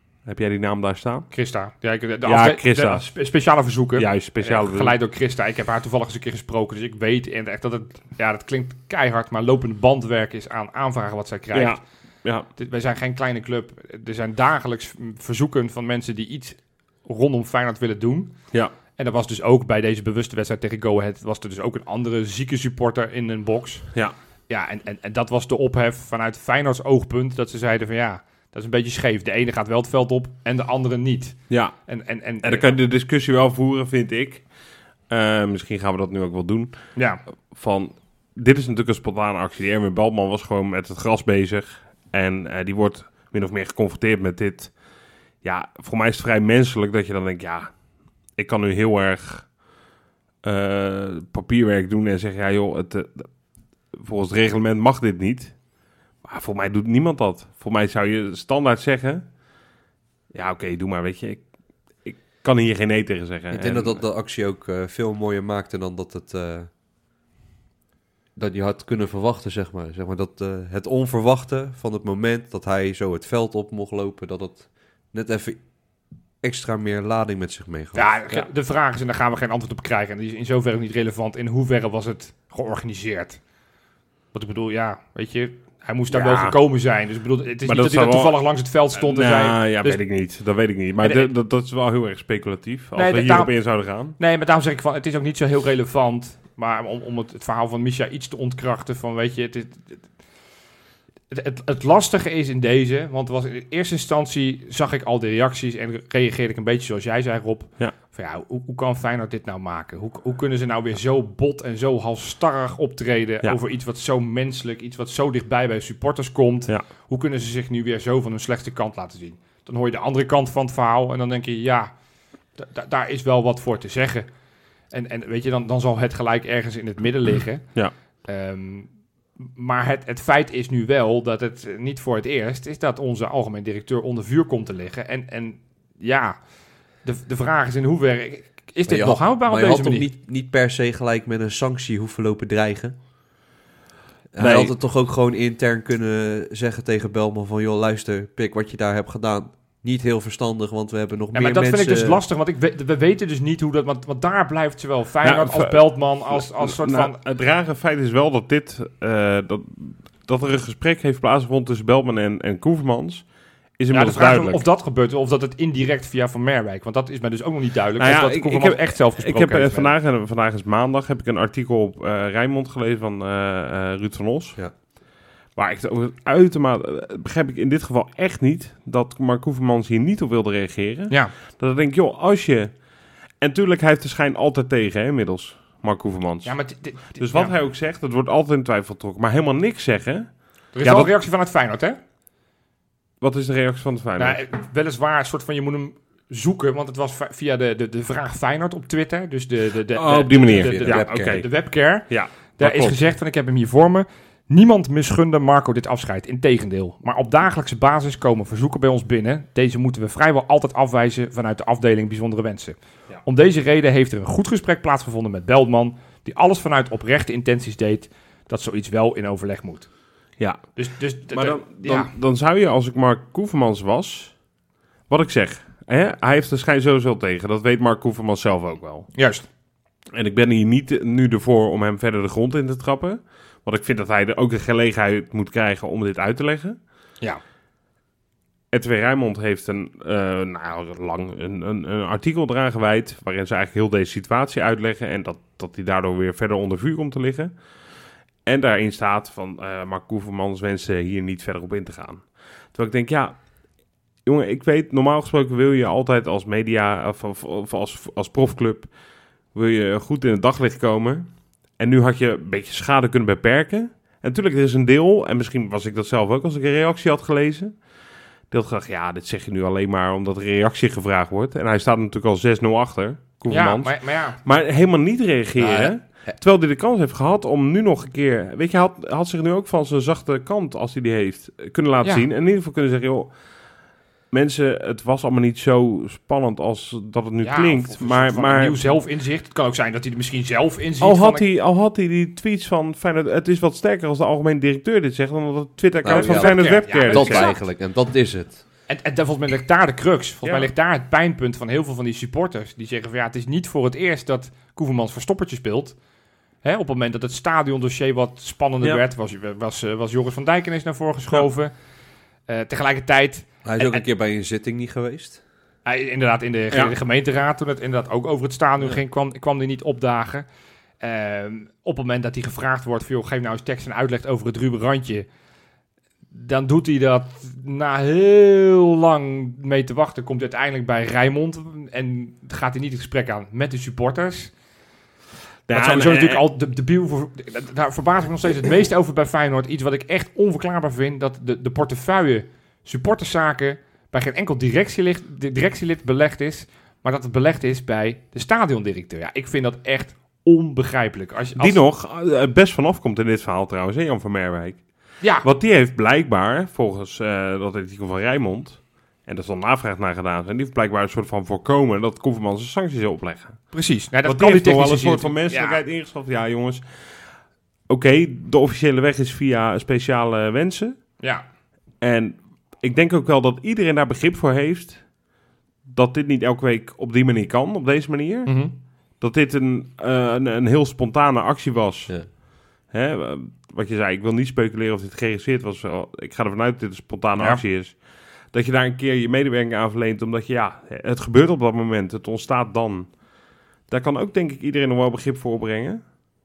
Heb jij die naam daar staan? Christa. Ja, ik- de, de Ja, afde- Christa. de spe- speciale verzoeken. Juist, speciale Eh, geleid door Christa. Ik heb haar toevallig eens een keer gesproken, dus ik weet en echt dat het, ja, dat klinkt keihard, maar lopende bandwerk is aan aanvragen wat zij krijgt. Ja, ja, wij zijn geen kleine club. Er zijn dagelijks verzoeken van mensen die iets rondom Feyenoord willen doen. ja. En er was dus ook bij deze bewuste wedstrijd tegen Go Ahead, was er dus ook een andere zieke supporter in een box. Ja. Ja, en, en, en dat was de ophef vanuit Feyenoords oogpunt, dat ze zeiden van ja, dat is een beetje scheef. De ene gaat wel het veld op en de andere niet. ja. En, en, en, En dan kan je de discussie wel voeren, vind ik. Eh, misschien gaan we dat nu ook wel doen. ja, Van, dit is natuurlijk een spontane actie. Die Erwin Beltman was gewoon met het gras bezig. En eh, die wordt min of meer geconfronteerd met dit. Ja, voor mij is het vrij menselijk dat je dan denkt... Ja, ik kan nu heel erg eh, papierwerk doen en zeggen... Ja joh, het, volgens het reglement mag dit niet. Maar voor mij doet niemand dat. Voor mij zou je standaard zeggen... Ja, oké, doe maar, weet je. Ik, ik kan hier geen nee tegen zeggen. Ik denk En, dat dat de actie ook eh, veel mooier maakte dan dat het... eh, dat je had kunnen verwachten, zeg maar. Zeg maar dat eh, het onverwachte van het moment dat hij zo het veld op mocht lopen... dat het net even extra meer lading met zich meegaf. ja, ge- de vraag is, en daar gaan we geen antwoord op krijgen, en die is in zoverre niet relevant, in hoeverre was het georganiseerd? Wat ik bedoel, ja, weet je, Hij moest daar Ja. wel gekomen zijn. Dus ik bedoel, het is Maar niet dat dat hij wel- toevallig langs het veld stond en Nou, zei... ja, dus- weet ik niet. Dat weet ik niet. Maar En- dat, dat is wel heel erg speculatief. Als Nee, we hierop daarom- in zouden gaan. Nee, maar daarom zeg ik van, het is ook niet zo heel relevant. Maar om, om het, het verhaal van Misha iets te ontkrachten van, weet je, het, het, het, het, het lastige is in deze, want was in eerste instantie zag ik al de reacties en reageerde ik een beetje zoals jij zei, Rob. Ja. Van ja, hoe, hoe kan Feyenoord dit nou maken? Hoe, hoe kunnen ze nou weer zo bot en zo halstarrig optreden Ja. over iets wat zo menselijk, iets wat zo dichtbij bij supporters komt? Ja. Hoe kunnen ze zich nu weer zo van hun slechtste kant laten zien? Dan hoor je de andere kant van het verhaal en dan denk je, ja, da- da- daar is wel wat voor te zeggen. En, en weet je, dan, dan zal het gelijk ergens in het midden liggen. Ja. Ehm, maar het, het feit is nu wel dat het eh, niet voor het eerst is dat onze algemeen directeur onder vuur komt te liggen. En, en ja, de, de vraag is in hoeverre is dit nog houdbaar op deze had toch manier? niet, niet per se gelijk met een sanctie hoeven lopen dreigen? Hij Nee. had het toch ook gewoon intern kunnen zeggen tegen Belman van... joh, luister, pik wat je daar hebt gedaan. Niet heel verstandig, want we hebben nog Ja, meer maar dat mensen... vind ik dus lastig, want ik weet, we weten dus niet hoe dat... Want, want daar blijft zowel Feyenoord Ja, als Beltman als, als soort Nou, van... Het rare feit is wel dat dit... eh, dat, dat er een gesprek heeft plaatsgevonden tussen Belman en, en Koevermans... is Ja, de vraag duidelijk. of dat gebeurt, of dat het indirect via Van Merwijk. Want dat is mij dus ook nog niet duidelijk. Nou of ja, dat ik- ik heb- echt zelf Ik gesproken heb eh, heeft vandaag, en vandaag is maandag, heb ik een artikel op eh Rijnmond gelezen van eh, eh, Ruud van Os. Ja. Waar ik het uitermate, eh, begrijp ik in dit geval echt niet, dat Mark Koevermans hier niet op wilde reageren. Ja, Dat ik denk, joh, als je... En natuurlijk, hij heeft de schijn altijd tegen, hè, inmiddels, Mark Koevermans. ja maar dus wat ja. hij ook zegt, dat wordt altijd in twijfel getrokken. Maar helemaal niks zeggen. Er is Ja, wel dat- een reactie vanuit Feyenoord, hè? Wat is de reactie van de Feyenoord? Nou, weliswaar een soort van, je moet hem zoeken, want het was vi- via de, de, de vraag Feyenoord op Twitter. Dus de, de, de, Oh, op die manier. De, de, de, Ja, oké. de webcare. Ja, Daar is klopt. gezegd van, ik heb hem hier voor me. Niemand misgunde Marco dit afscheid, integendeel. Maar op dagelijkse basis komen verzoeken bij ons binnen. Deze moeten we vrijwel altijd afwijzen vanuit de afdeling bijzondere wensen. Ja. Om deze reden heeft er een goed gesprek plaatsgevonden met Beltman, die alles vanuit oprechte intenties deed dat zoiets wel in overleg moet. Ja, Dus, dus maar dan, dan, ja. dan zou je, als ik Mark Koevermans was, wat ik zeg, hè, hij heeft de schijn sowieso tegen. Dat weet Mark Koevermans zelf ook wel. Juist. En ik ben hier niet nu ervoor om hem verder de grond in te trappen. Want ik vind dat hij er ook de gelegenheid moet krijgen om dit uit te leggen. Ja. RTW Rijnmond heeft een, eh, nou, lang een, een, een artikel eraan gewijd... waarin ze eigenlijk heel deze situatie uitleggen... en dat, dat hij daardoor weer verder onder vuur komt te liggen. En daarin staat van eh Mark Koevermans wensen hier niet verder op in te gaan. Terwijl ik denk, ja... Jongen, ik weet, normaal gesproken wil je altijd als media... of, of, of als, als profclub... wil je goed in het daglicht komen... En nu had je een beetje schade kunnen beperken. En natuurlijk, er is een deel, en misschien was ik dat zelf ook als ik een reactie had gelezen. Ik dacht, ja, dit zeg je nu alleen maar omdat er reactie gevraagd wordt. En hij staat natuurlijk al 6-0 achter, Ja, maar... maar, maar ja. helemaal niet reageren, Nou, ja. terwijl hij de kans heeft gehad om nu nog een keer... Weet je, hij had, had zich nu ook van zijn zachte kant, als hij die heeft, kunnen laten Ja. zien. En in ieder geval kunnen zeggen, joh... Mensen, het was allemaal niet zo spannend als dat het nu Ja, klinkt. of- of maar, van maar nieuw zelfinzicht. Het kan ook zijn dat hij er misschien zelf inziet. al van, had, hij, al had hij die tweets van Feyenoord... Het is wat sterker als de algemeen directeur dit zegt... dan dat het Twitter-account Nou, van ja, Feyenoord webcam. Webcare Ja, dit Dat. Exact. eigenlijk, en dat is het. En, en daar- volgens mij ligt daar de crux. Volgens Ja. mij ligt daar het pijnpunt van heel veel van die supporters. Die zeggen van ja, het is niet voor het eerst dat Koevermans verstoppertje speelt. Hè, op het moment dat het stadiondossier wat spannender Ja. werd, was, was, eh, was Joris van Dijk ineens naar voren geschoven. Eh, tegelijkertijd, Hij is En- ook en- een keer bij een zitting niet geweest. hij, inderdaad in de, Ja. gemeenteraad, toen het inderdaad ook over het stadion Ja. ging, kwam, kwam hij niet opdagen. Ehm, op het moment dat hij gevraagd wordt, van, joh, geef nou eens tekst en uitleg over het ruwe randje. Dan doet hij dat na heel lang mee te wachten. Komt hij uiteindelijk bij Rijmond. En gaat hij niet het gesprek aan met de supporters. Ja, dat sowieso en- natuurlijk al de, de biel voor, daar verbaas ik me nog steeds het meest over bij Feyenoord. Iets wat ik echt onverklaarbaar vind. Dat de, de portefeuille supporterszaken bij geen enkel directielid, belegd is. Maar dat het belegd is bij de stadiondirecteur. Ja, ik vind dat echt onbegrijpelijk. Als, als, Die nog eh, best vanaf komt in dit verhaal trouwens, hè, Jan van Merwijk. Ja, Want die heeft blijkbaar, volgens eh, dat artikel van Rijmond... en daar is dan navraag naar gedaan... en die heeft blijkbaar een soort van voorkomen... dat Koevermans een sancties opleggen. precies. Nou, dat Want kan die heeft toch wel een soort van menselijkheid ingeschaft. Ja, jongens. Oké, de officiële weg is via speciale wensen. Ja, En ik denk ook wel dat iedereen daar begrip voor heeft... dat dit niet elke week op die manier kan, op deze manier. Mhm. Dat dit een, eh, een, een heel spontane actie was. Ja. Hè? eh, wat je zei, ik wil niet speculeren of dit geregisseerd was. Ik ga ervan uit dat dit een spontane Ja. actie is. Dat je daar een keer je medewerking aan verleent, omdat je, ja, het gebeurt op dat moment. Het ontstaat dan. Daar kan ook, denk ik, iedereen nog wel begrip voor opbrengen.